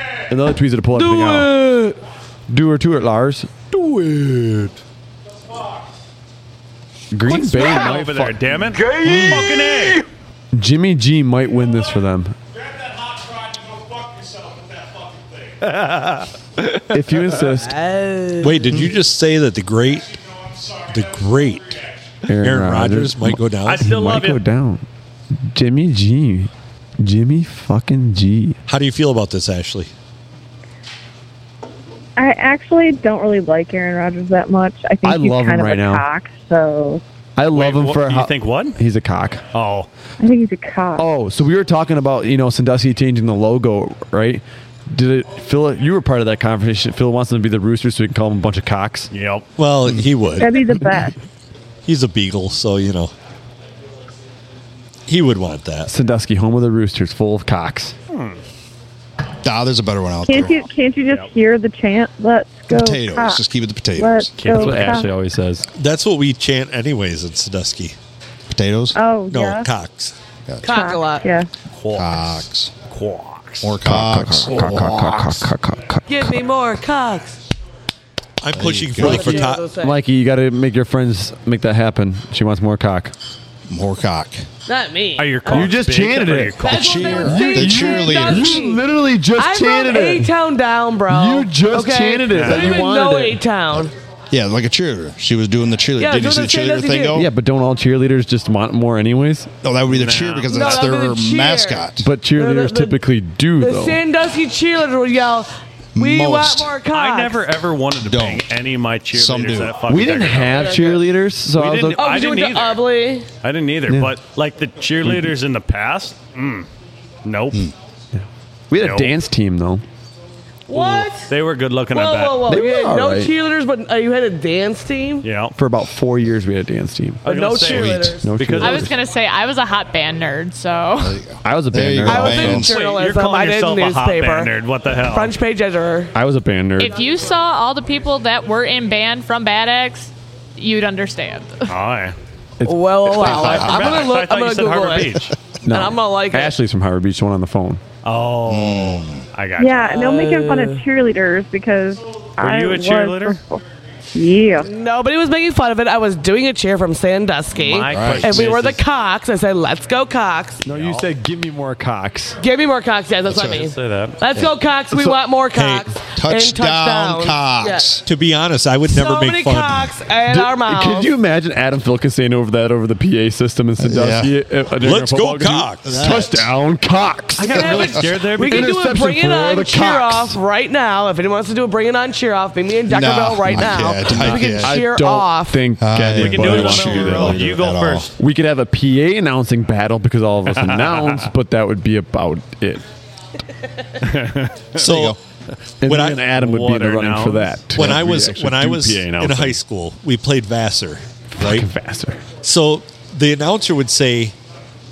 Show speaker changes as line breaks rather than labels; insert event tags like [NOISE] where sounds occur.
another tweezer to pull everything out. Do or do it, Lars.
Do it.
Green
What's
Bay
that
might
over
fuck-
there? Damn it! Fucking A.
Jimmy G might win this for them.
[LAUGHS] if
[LAUGHS]
you
[LAUGHS]
insist.
Wait, did you just say that the great, the great Aaron, Rodgers might go down?
He might go down. Jimmy G. Jimmy fucking G.
How do you feel about this, Ashley?
I actually don't really like Aaron Rodgers that much. I think
I
he's
love him
kind of
right
a
now.
cock. So
I love him
wha-
for
you
how-
think what?
He's a cock.
Oh.
I think he's a
Uh,
cock.
Oh, so we were talking about you know Sandusky changing the logo, right? Did it Phil? You were part of that conversation. Phil wants them to be the Roosters, so we can call them a bunch of cocks.
Yep.
Well, he would.
That'd be the best.
He's a beagle, so you know. He would want that.
Sandusky, home of the Roosters, full of cocks.
Ah, there's a better one out
Can't you can't you just hear the chant? Let's go.
Potatoes.
Cock.
Just keep it the potatoes.
Let's
Can't
go.
put
Cock.
Ashley
always says.
That's what we chant anyways in Sandusky.
Potatoes?
Oh,
no,
yeah.
cocks.
Cock a lot.
Yeah.
Cocks.
Quacks.
More
cocks.
cocks. Cocks.
Give me more cocks.
I'm pushing
go.
Philly for
Yeah,
cock.
those things.
Mikey, you got to make your friends make that happen. She wants more cock.
More cock.
Not me.
Are your
Uh,
you just chanted it.
The cheerleaders.
You literally just
I
chanted it.
A town down, bro.
You just chanted it
I
that
don't
you
even
wanted
know
it.
A town.
Yeah, like a cheerleader. She was doing the cheerleader.
Yeah,
Did you
doing
see the
the same as
cheerleader
you
thing
do.
go?
Yeah, but don't all cheerleaders just want more anyways?
No, that would be the cheer because
No,
that's
that would be
their
the cheer.
mascot.
But cheerleaders
the-
typically do
The
though.
Sandusky cheerleader will yell, "We want
Most.
more cocks."
I never ever wanted to bang any of my cheerleaders.
Some do.
That fucking
we didn't
decorated.
have cheerleaders, so
We
I was
didn't-
like,
Oh,
I
because you
didn't
went to
either.
Ubley.
I didn't either. But like the cheerleaders in the past, mm, nope.
Hmm. we had a
Nope.
dance team though.
What?
They were good looking. I
Whoa,
bet.
whoa, whoa!
They
You
were
had no
alright.
cheerleaders, but uh, you had a dance team.
Yeah.
For about four years, we had a dance team.
But no cheerleaders.
No
Because
because
I was gonna say I was a hot band nerd, so
I was a
There
band
you
nerd.
go.
also.
Bang.
Wait,
you're
journalism. I
calling
did
yourself a hot band
newspaper.
nerd. What the hell?
French page editor.
I was a band nerd.
if you saw all the people that were in band from Bad X, you'd understand. [LAUGHS]
Hi.
Well, well, well.
I
Oh, I'm
forgot.
gonna
I
look.
thought
I'm
you
gonna
said
Google
Harbor
it.
Beach.
[LAUGHS] And I'm gonna like it.
Ashley's from Harbor Beach, the one on the phone.
Oh, I got
Yeah, no making fun of
Uh,
cheerleaders because I
Uh, you a
was
cheerleader?
for- Yeah.
Nobody was making fun of it. I was doing a cheer from Sandusky,
My Right.
and we
question
were
is-
the Cox. I said, "Let's go Cox!
No, you said give me more cocks.
Give me more Cox!" Yeah, that's,
That's
what I
right.
mean.
Say that.
Let's go Cox! We
So-
want more
Hey,
Cox! and
Touchdown,
Yeah.
Cox.
To be honest, I would never
so
make
many
fun.
Cox and our mouths.
Could you imagine Adam Filkins saying over that over the PA system in Sandusky?
Yeah.
uh, during a
Let's go
football game?
Cox. That-
Touchdown Cox!
I got really scared there.
We can do a
Interception
bring it
for
on
the
cheer
Cox.
off right now. If anyone wants to do a bring it on cheer off, be me and Dr.
Nah,
Bell right
I
now.
can't. I
we can
can't.
cheer
I don't
off.
think
I
anybody
We can do it
Well,
wants
on
to
shoot,
our
do that.
I'll
own.
do
You
it
go
at all.
first.
We could have a PA announcing battle because
[LAUGHS]
all of us announce, but that would be about it. [LAUGHS]
So When
And when
I-
Adam would be in the
Water
running for that.
announce.
when
To
I
actually
was when I
do
was
PA
in
announcing.
high school, we played Vassar, right?
Fucking faster.
So the announcer would say,